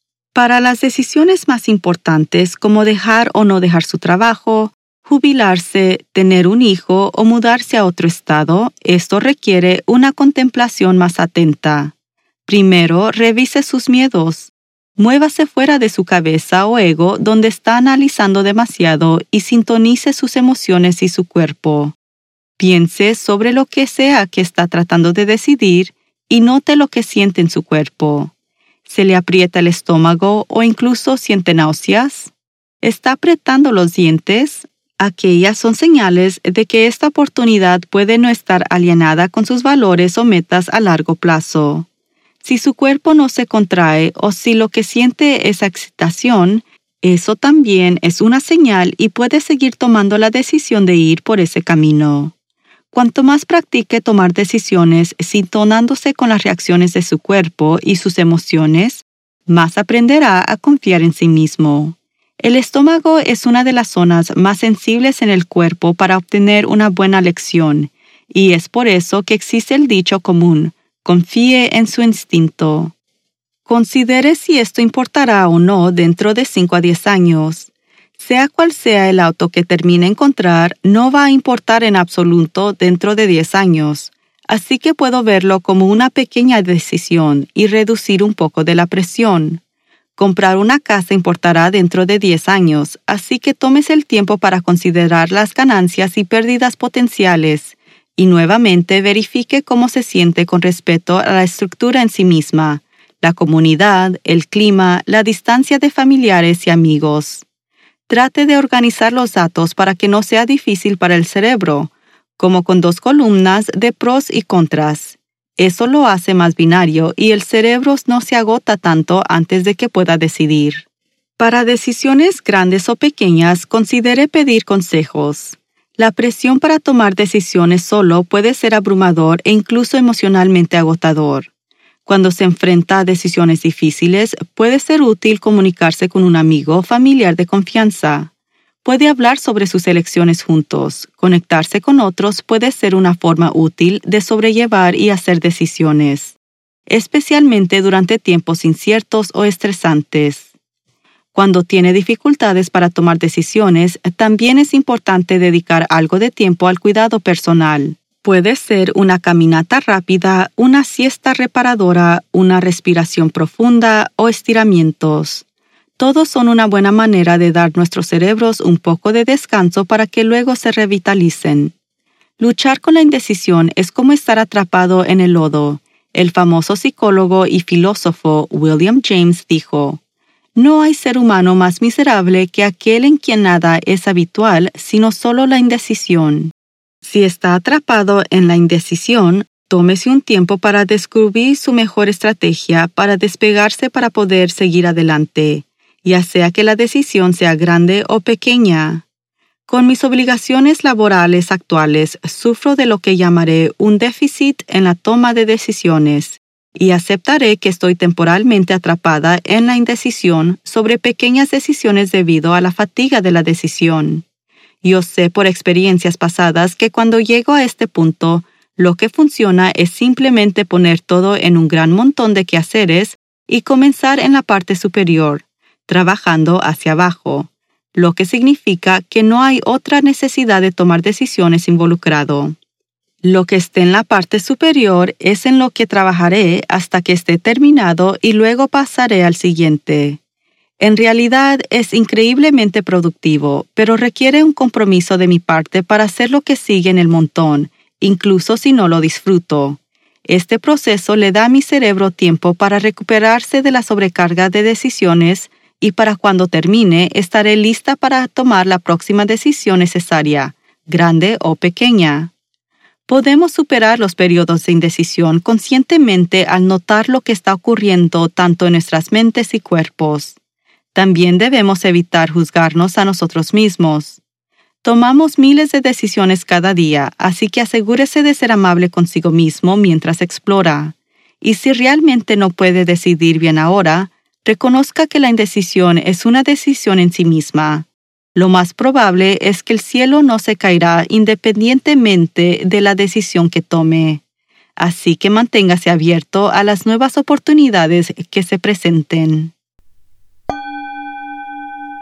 Para las decisiones más importantes como dejar o no dejar su trabajo, jubilarse, tener un hijo o mudarse a otro estado, esto requiere una contemplación más atenta. Primero, revise sus miedos. Muévase fuera de su cabeza o ego donde está analizando demasiado y sintonice sus emociones y su cuerpo. Piense sobre lo que sea que está tratando de decidir y note lo que siente en su cuerpo. ¿Se le aprieta el estómago o incluso siente náuseas? ¿Está apretando los dientes? Aquellas son señales de que esta oportunidad puede no estar alienada con sus valores o metas a largo plazo. Si su cuerpo no se contrae o si lo que siente es excitación, eso también es una señal y puede seguir tomando la decisión de ir por ese camino. Cuanto más practique tomar decisiones sintonándose con las reacciones de su cuerpo y sus emociones, más aprenderá a confiar en sí mismo. El estómago es una de las zonas más sensibles en el cuerpo para obtener una buena lección, y es por eso que existe el dicho común, confíe en su instinto. Considere si esto importará o no dentro de 5 a 10 años. Sea cual sea el auto que termine encontrar, no va a importar en absoluto dentro de 10 años, así que puedo verlo como una pequeña decisión y reducir un poco de la presión. Comprar una casa importará dentro de 10 años, así que tómese el tiempo para considerar las ganancias y pérdidas potenciales y nuevamente verifique cómo se siente con respecto a la estructura en sí misma, la comunidad, el clima, la distancia de familiares y amigos. Trate de organizar los datos para que no sea difícil para el cerebro, como con dos columnas de pros y contras, eso lo hace más binario y el cerebro no se agota tanto antes de que pueda decidir. Para decisiones grandes o pequeñas, considere pedir consejos. La presión para tomar decisiones solo puede ser abrumador e incluso emocionalmente agotador. Cuando se enfrenta a decisiones difíciles, puede ser útil comunicarse con un amigo o familiar de confianza. Puede hablar sobre sus elecciones juntos. Conectarse con otros puede ser una forma útil de sobrellevar y hacer decisiones, especialmente durante tiempos inciertos o estresantes. Cuando tiene dificultades para tomar decisiones, también es importante dedicar algo de tiempo al cuidado personal. Puede ser una caminata rápida, una siesta reparadora, una respiración profunda o estiramientos. Todos son una buena manera de dar nuestros cerebros un poco de descanso para que luego se revitalicen. Luchar con la indecisión es como estar atrapado en el lodo. El famoso psicólogo y filósofo William James dijo, No hay ser humano más miserable que aquel en quien nada es habitual, sino solo la indecisión. Si está atrapado en la indecisión, tómese un tiempo para descubrir su mejor estrategia para despegarse para poder seguir adelante ya sea que la decisión sea grande o pequeña. Con mis obligaciones laborales actuales sufro de lo que llamaré un déficit en la toma de decisiones y aceptaré que estoy temporalmente atrapada en la indecisión sobre pequeñas decisiones debido a la fatiga de la decisión. Yo sé por experiencias pasadas que cuando llego a este punto, lo que funciona es simplemente poner todo en un gran montón de quehaceres y comenzar en la parte superior, trabajando hacia abajo, lo que significa que no hay otra necesidad de tomar decisiones involucrado. Lo que esté en la parte superior es en lo que trabajaré hasta que esté terminado y luego pasaré al siguiente. En realidad es increíblemente productivo, pero requiere un compromiso de mi parte para hacer lo que sigue en el montón, incluso si no lo disfruto. Este proceso le da a mi cerebro tiempo para recuperarse de la sobrecarga de decisiones y para cuando termine estaré lista para tomar la próxima decisión necesaria, grande o pequeña. Podemos superar los periodos de indecisión conscientemente al notar lo que está ocurriendo tanto en nuestras mentes y cuerpos. También debemos evitar juzgarnos a nosotros mismos. Tomamos miles de decisiones cada día, así que asegúrese de ser amable consigo mismo mientras explora. Y si realmente no puede decidir bien ahora, reconozca que la indecisión es una decisión en sí misma lo más probable es que el cielo no se caerá independientemente de la decisión que tome. Así que manténgase abierto a las nuevas oportunidades que se presenten.